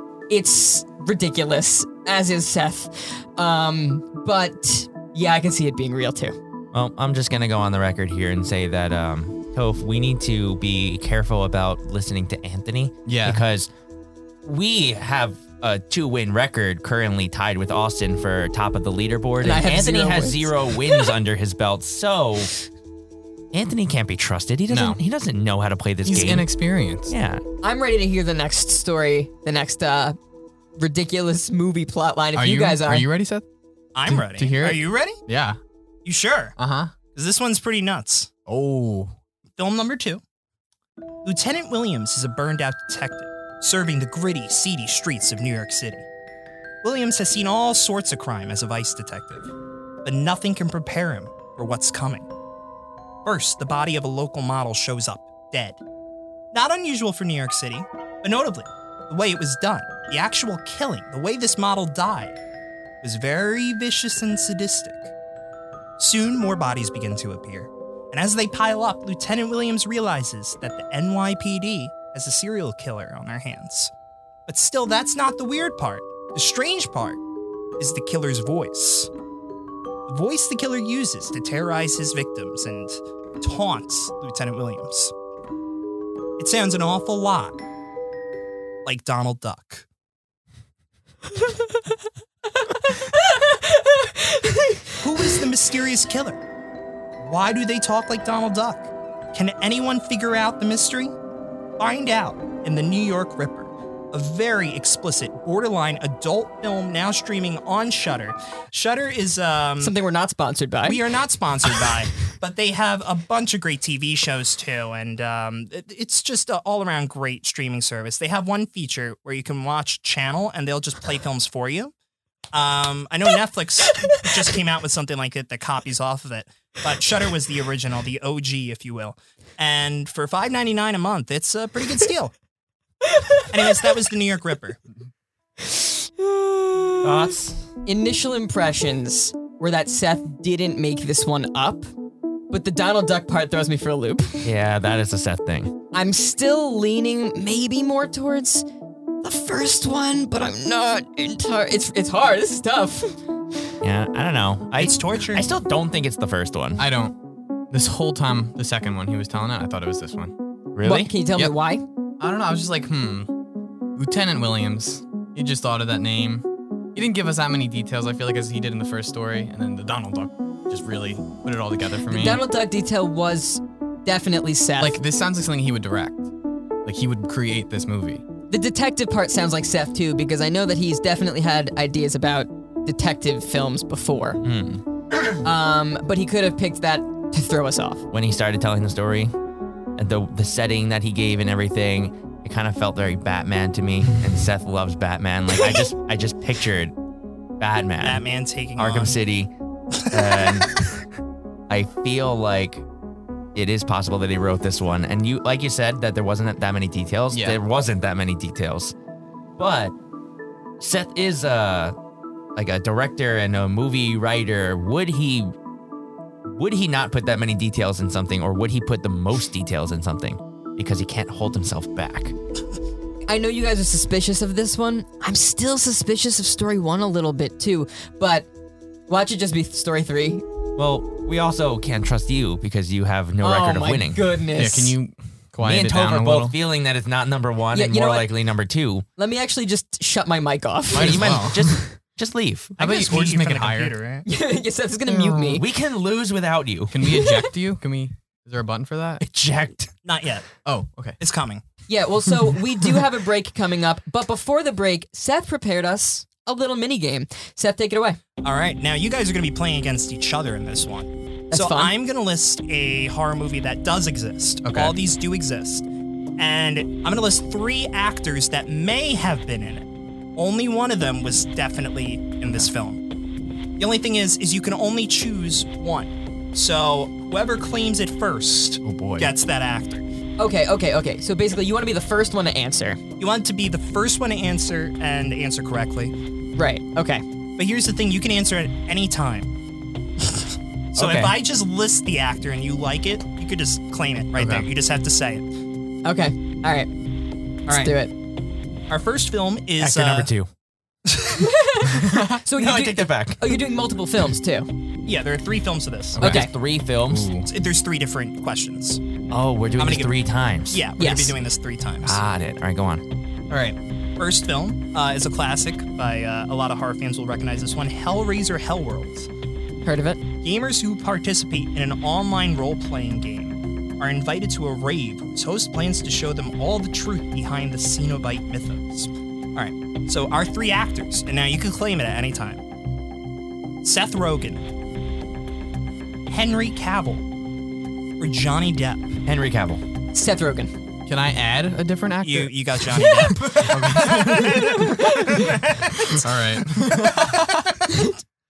It's ridiculous, as is Seth. Um, but yeah, I can see it being real too. Well, I'm just gonna go on the record here and say that, um, Toph, we need to be careful about listening to Anthony. Yeah. Because we have a two-win record currently tied with Austin for top of the leaderboard, And I have Anthony zero has wins. zero wins under his belt. So Anthony can't be trusted. He doesn't. No. He doesn't know how to play this He's game. inexperienced. yeah. I'm ready to hear the next story, the next uh, ridiculous movie plot line. If Are you, guys are, Are you ready, Seth? I'm To- ready. to hear Are it? you ready? Yeah. You sure? Uh huh. Because this one's pretty nuts. Oh. Film number two. Lieutenant Williams is a burned out detective serving the gritty, seedy streets of New York City. Williams has seen all sorts of crime as a vice detective, but nothing can prepare him for what's coming. First, the body of a local model shows up, dead. Not unusual for New York City, but notably, the way it was done, the actual killing, the way this model died, was very vicious and sadistic. Soon, more bodies begin to appear. And as they pile up, Lieutenant Williams realizes that the NYPD has a serial killer on their hands. But still, that's not the weird part. The strange part is the killer's voice. The voice the killer uses to terrorize his victims and taunts Lieutenant Williams. It sounds an awful lot like Donald Duck. Who is the mysterious killer? Why do they talk like Donald Duck? Can anyone figure out the mystery? Find out in The New York Ripper, a very explicit, borderline adult film now streaming on Shudder. Shudder is um something we're not sponsored by. we are not sponsored by, but they have a bunch of great TV shows too, and um, it- it's just an all-around great streaming service. They have one feature where you can watch channel, and they'll just play films for you. Um, I know Netflix just came out with something like it that copies off of it, but Shudder was the original, the OG, if you will. And for $5.99 a month, it's a pretty good steal. Anyways, that was the New York Ripper. Thoughts? initial impressions were that Seth didn't make this one up, but the Donald Duck part throws me for a loop. Yeah, that is a Seth thing. I'm still leaning maybe more towards the first one, but I'm not entire. It's it's hard. This is tough. Yeah, I don't know. I, It's torture. I still don't think it's the first one. I don't. This whole time, the second one he was telling it, I thought it was this one. really? What, can you tell Yep. me why? I don't know. I was just like, hmm. Lieutenant Williams. You just thought of that name. He didn't give us that many details. I feel like as he did in the first story, and then the Donald Duck just really put it all together for me. Donald Duck detail was definitely Seth. like this sounds like something he would direct. Like he would create this movie. the detective part sounds like Seth too, because I know that he's definitely had ideas about detective films before. um, but he could have picked that to throw us off. when he started telling the story and the the setting that he gave and everything, it kind of felt very Batman to me. And Seth loves Batman. Like I just I just pictured Batman, Batman taking Arkham on. City, and I feel like it is possible that he wrote this one. And you like you said that there wasn't that many details. Yeah. There wasn't that many details, but Seth is a like a director and a movie writer. Would he? Would he not put that many details in something, or would he put the most details in something? Because he can't hold himself back. I know you guys are suspicious of this one. I'm still suspicious of story one a little bit too, but watch it just be story three Well, we also can't trust you because you have no oh record of my winning. Yeah, goodness. can you Me quiet and it down Tove a are little? both feeling that it's not number one Yeah, and you know more what? likely number two. Let me actually just shut my mic off. Might as you might well. just just leave. How about guess you, we're we just just from make it the higher? computer, right? yes, that's gonna mute me. Oh, We can lose without you. Can we eject you? Can we? Is there a button for that? Eject. Not yet. Oh, okay. It's coming. Yeah, well, so we do have a break coming up, but before the break, Seth prepared us a little mini game. Seth, take it away. All right. Now you guys are going to be playing against each other in this one. That's so fun. I'm going to list a horror movie that does exist. Okay. All these do exist. And I'm going to list three actors that may have been in it. Only one of them was definitely in this film. The only thing is is you can only choose one. So whoever claims it first Oh, boy. gets that actor. Okay, okay, okay. So basically, you want to be the first one to answer. You want to be the first one to answer and answer correctly. Right, okay. But here's the thing you can answer at any time. so Okay. if I just list the actor and you like it, you could just claim it right Okay. there. You just have to say it. Okay, all right. All Let's right. do it. Our first film is Actor uh, number two. So you No, do- I take that back. Oh, you're doing multiple films too. Yeah, there are three films of this. Okay. There's three films. It's- There's three different questions. Oh, we're doing gonna this give- three times. Yeah, we're gonna be Yes. doing this three times. Got it. All right, go on. All right. First film uh, is a classic by uh, a lot of horror fans will recognize this one: Hellraiser Hellworld. Heard of it? Gamers who participate in an online role playing game are invited to a rave whose host plans to show them all the truth behind the Cenobite mythos. All right, so our three actors, and now you can claim it at any time Seth Rogen, Henry Cavill, or Johnny Depp. Henry Cavill. Seth Rogen. Can I add a different actor? You, you got Johnny Depp. All right.